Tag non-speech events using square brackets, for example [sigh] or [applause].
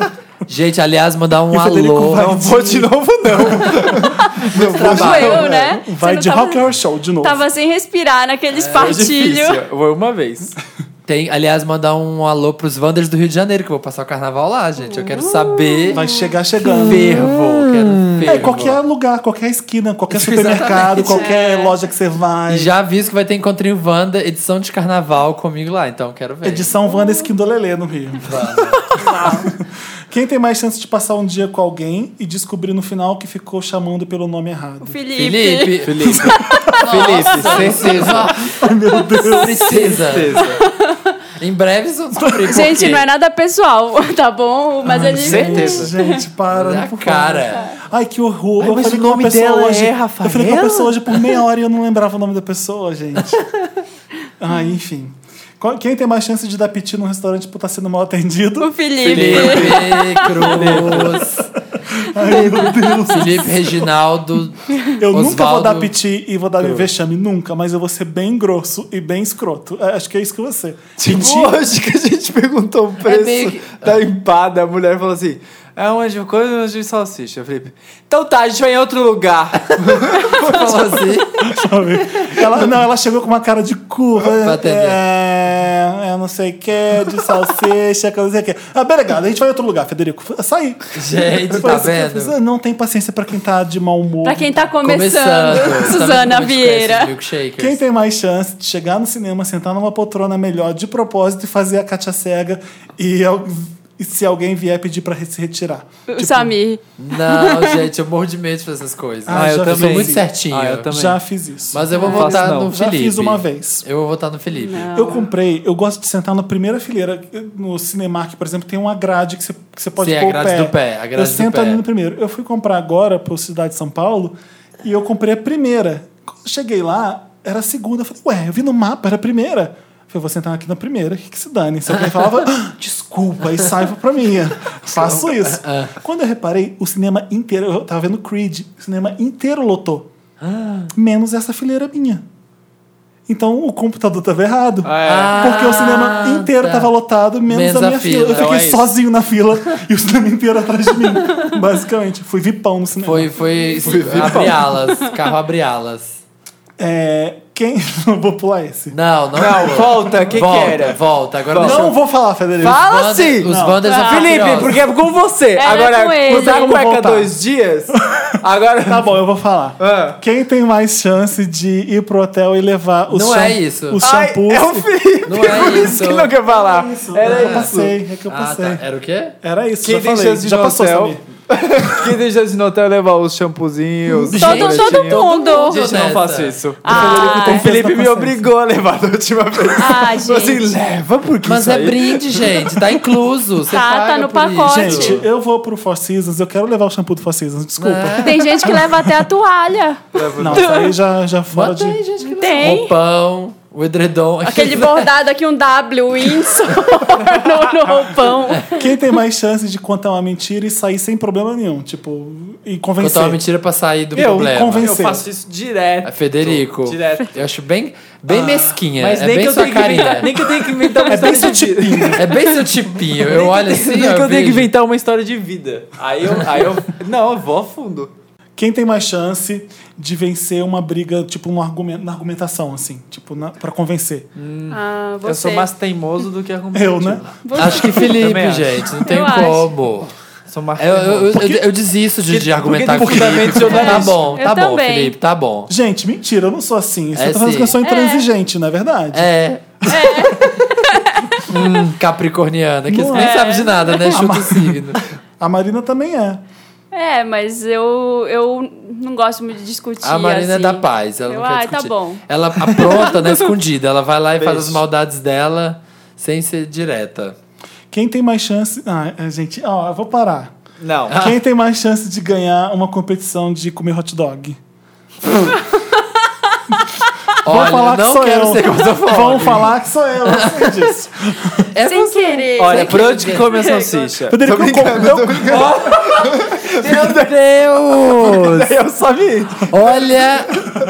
um Gente, aliás, mandar um E o Federico alô. vai- Não vou de novo, não. Meu Tava eu, né? Você Vai não de tava- Rock Horror Show de novo. Tava sem respirar naquele É, espartilho. é Difícil. Eu vou uma vez. Tem, aliás, mandar um alô pros Wanders do Rio de Janeiro, que eu vou passar o carnaval lá, gente. Eu quero saber. Vai chegar chegando. Fervo, quero fervo. É, qualquer lugar, qualquer esquina, qualquer Exatamente. supermercado, É. qualquer loja que você vai. E já aviso que vai ter encontrinho Wanda, edição de carnaval comigo lá, então quero ver. Edição Wanda Esquindolelê no Rio. Quem tem mais chance de passar um dia com alguém e descobrir no final que ficou chamando pelo nome errado? Felipe. Felipe. Felipe. Felipe, princesa. Meu Deus. Princesa. Certeza. Em breve isso descobrir. Gente, não é nada pessoal, [laughs] tá bom? Mas Ah, ele. certeza. Gente, para. Na não vou cara. falar. Ai, que horror. Ai, eu mas falei o com uma nome pessoa dela é hoje. Rafaela? Eu falei com uma pessoa hoje por meia hora e eu não lembrava o nome da pessoa, [laughs] gente. Ai, enfim. Qual- Quem tem mais chance de dar piti num restaurante por estar sendo mal atendido? [laughs] O Felipe. Felipe Cruz. Ai, meu Deus. Felipe Reginaldo. Eu nunca vou Osvaldo. dar piti e vou dar vexame, nunca, mas eu vou ser bem grosso e bem escroto. É, Acho que é isso que eu vou ser. Piti- Tipo, hoje que a gente perguntou o preço meio que- da empada, a mulher falou assim: é uma de coisa e uma de salsicha, Felipe. Então tá, a gente vai em outro lugar. Falou assim. sabe? Ela, não, ela chegou com uma cara de curva. Pra atender. É, eu não sei o que, de salsicha, que eu não sei o que. Ah, bem legal, a gente vai em outro lugar, Federico. Saí. Gente, Foi tá isso que eu fiz. vendo? Não tem paciência pra quem tá de mau humor. Pra quem tá começando, Sabe [laughs] Suzana como Vieira. esquece os milkshakers? Quem tem mais chance de chegar no cinema, sentar numa poltrona melhor de propósito e fazer a Katia cega e, al- e se alguém vier pedir pra re- se retirar? O Tipo, Samir. Não, gente, eu morro de medo de fazer essas coisas. Ah, eu já também. sou muito fiz. certinho. Ah, eu também. Já fiz isso. Mas eu vou Não faço, votar não. no Já Felipe. fiz uma vez. Eu vou votar no Felipe. Eu comprei, eu gosto de sentar na primeira fileira. No Cinemark, por exemplo, tem uma grade que você, que você pode Sim, a pôr grade o pé. do pé, a grade eu do sento pé. ali no primeiro. Eu fui comprar agora pro Cidade de São Paulo e eu comprei a primeira. Quando eu cheguei lá, era a segunda. Eu falei, ué, eu vi no mapa, era a primeira. Eu falei, vou sentar aqui na primeira, que, que se dane. Se alguém falava, "Ah, desculpa, e saiba [laughs] pra mim. Faço isso. É. Quando eu reparei, o cinema inteiro, eu tava vendo Creed, o cinema inteiro lotou. Menos essa fileira minha. Então o computador tava errado. Ah, Porque o cinema inteiro tá. tava lotado, menos, Menos a minha a fila. fila. Eu fiquei Então é isso. sozinho na fila [laughs] e o cinema inteiro atrás de mim. [laughs] Basicamente, fui vipão no cinema. Foi, foi, abriá-las. Carro abriá-las. É, quem. [laughs] Não vou pular esse. Não, não. Não, volta, o que que volta, era? Volta, agora Volta. deixa Não eu- vou falar, Federico. Fala Wander- sim! Os Não. Wanders são Felipe, curiosos. porque é com você. Era Agora, com ele. usar Não tem como cueca voltar. dois [laughs] dias, agora... Tá bom, eu vou falar. Ah. Quem tem mais chance de ir pro hotel e levar os Não shampoo- é isso. Os Ai, shampoos. [laughs] é o Felipe, Não é [laughs] por isso, isso. que não quer falar. Era eu isso. passei, é que eu Ah, passei. tá. Era o quê? Era isso, Quem já tem falei. chance de já ir no passou, hotel? Samir. Quem deixa de notar é levar os shampoozinhos. os Todo, Gente, todo cremetinhos. mundo. mundo. Gente, eu não Nessa. faço isso. Ah, o Felipe Fez na me consciência. obrigou a levar da última vez. Ah, [laughs] Falou assim, gente. leva, porque Mas isso é aí- brinde, gente. Tá incluso. Você Tá, paga tá no por isso. pacote. Gente, eu vou pro Four Seasons, eu quero levar o shampoo do Four Seasons, desculpa. É. Tem gente que leva até a toalha. Não, isso aí já, já fora Bota de. aí, gente. Que Tem. Roupão, Um o edredom. [laughs] Aquele bordado aqui, um W, Windsor, no, no roupão. Quem tem mais chance de contar uma mentira e sair sem problema nenhum? Tipo, e convencer. Contar uma mentira pra sair do Eu, problema. convenci- Eu faço isso direto. É Federico. Direto. Ah, Eu acho bem, bem mesquinha. Mas é nem, bem que eu sua tenho que carinha. inventar, nem que eu tenho que inventar uma É bem história seu de vida. tipinho. É bem seu tipinho. Eu olho assim. Nem que eu tenho que vejo. inventar uma história de vida. Aí eu. Aí [laughs] eu não, eu vou a fundo. Quem tem mais chance de vencer uma briga, tipo, um argumento, na argumentação, assim, tipo, na, pra convencer? Ah, você. Eu sou mais teimoso do que argumentativo. Eu, né? Acho que Também Felipe, acho. gente. Não tem Eu acho. como. Sou mais Eu, teimoso. eu, eu- eu desisto de, de argumentar porque com o Felipe. fundamentos eu não Tá acho. bom, Eu tá bom, também. Felipe, tá bom. Gente, mentira, eu não sou assim. Você É, tá falando sim. que eu sou intransigente, não é verdade? É. [laughs] hum, capricorniana, que Não nem é. sabe de nada, né? Chuta o signo. A Marina também é. É, mas eu, eu não gosto muito de discutir. A Marina é assim. da paz, ela eu, não quer ah, discutir. tá bom. Ela apronta na escondida, ela vai lá e faz Beijo. as maldades dela sem ser direta. Quem tem mais chance. Ah, é, gente, ó, eu vou parar. Não. Ah, Quem tem mais chance de ganhar uma competição de comer hot dog? Olha, falar que não sou quero eu. ser gordofóbica. Vão falar que sou eu, eu sei disso. É Sem querer. Olha, sem por onde que querer. come a salsicha? Federico, eu, brincando, eu, tô brincando. Meu Deus! Eu sabia. Olha,